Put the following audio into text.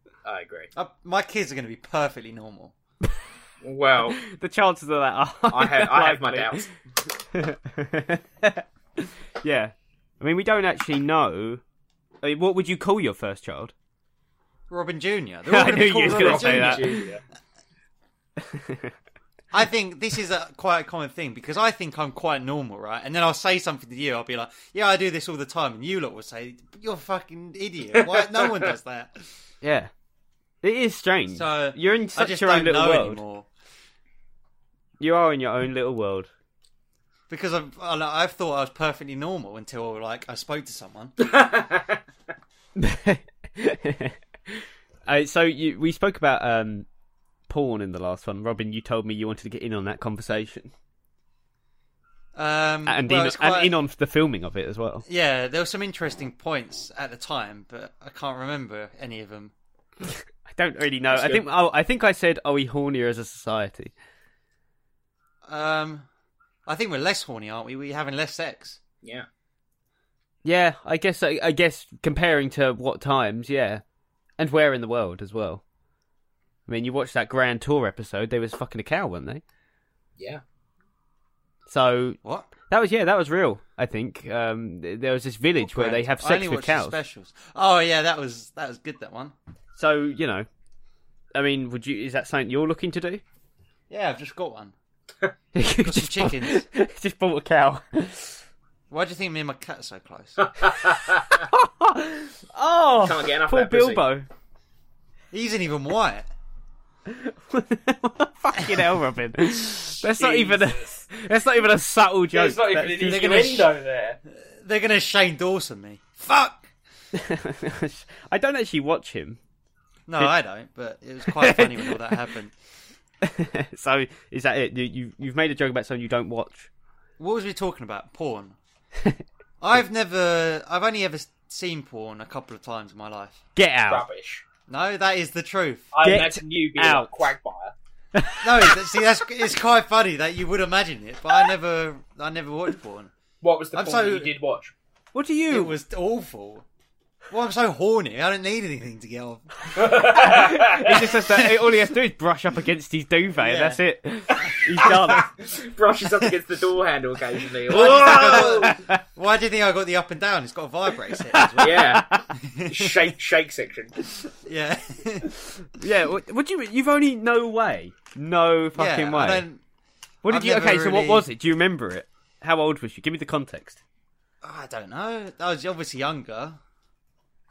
I agree. Uh, my kids are going to be perfectly normal. Well, The chances of that are. I have, I have my doubts. doubts. yeah, I mean, we don't actually know. I mean, what would you call your first child? Robin Jr. They're all I gonna knew be you called was gonna Robin say Jr.. that. Junior. I think this is a quite a common thing because I think I'm quite normal, right? And then I'll say something to you. I'll be like, "Yeah, I do this all the time," and you lot will say, "You're a fucking idiot. Why? No one does that." Yeah, it is strange. So, you're in I such just your own don't little know world. anymore You are in your own little world. because I've I- like, I've thought I was perfectly normal until like I spoke to someone. Uh, so you, we spoke about um, porn in the last one. Robin, you told me you wanted to get in on that conversation Um, and, well, in, it's quite- and in on the filming of it as well. Yeah, there were some interesting points at the time, but I can't remember any of them. I don't really know. I think oh, I think I said, "Are we hornier as a society?" Um, I think we're less horny, aren't we? We're having less sex. Yeah. Yeah, I guess I, I guess comparing to what times, yeah, and where in the world as well. I mean, you watched that Grand Tour episode; they was fucking a cow, weren't they? Yeah. So What? that was yeah, that was real. I think um, th- there was this village where they Grand- have I sex only with watched the cows. specials. Oh yeah, that was that was good. That one. So you know, I mean, would you? Is that something you're looking to do? Yeah, I've just got one. You Got some just bought- chickens. just bought a cow. Why do you think me and my cat are so close? Oh, Can't get enough of poor that pussy. Bilbo. he isn't even white. Fucking hell, Robin. That's not even a. That's not even a subtle joke. There's not even That's an just- gonna sh- innuendo there. They're gonna Shane Dawson me. Fuck. I don't actually watch him, No, I don't. But it was quite funny when all that happened. so is that it? You, you you've made a joke about something you don't watch. What was we talking about? Porn. I've never. I've only ever seen porn a couple of times in my life. Get out. Rubbish. No, that is the truth. I Get imagine you being out. a quagmire. No, that- see, that's it's quite funny that you would imagine it, but I never, I never watched porn. What was the I'm point so- that you did watch? What do It you? was awful. Well, I'm so horny. I don't need anything to get off. He just has to, all he has to do is brush up against his duvet, and that's it. He's done. Brushes up against the door handle occasionally. Why do, you think I got, why do you think I got the up and down? It's got a vibrate set. As well. yeah. Shake, shake section. Yeah, yeah. What, what do you? You've only no way. No yeah. fucking I way. don't- What did I've you? never Okay, so what really- was it? Do you remember it? How old was you? Give me the context. oh, I don't know. I was obviously younger.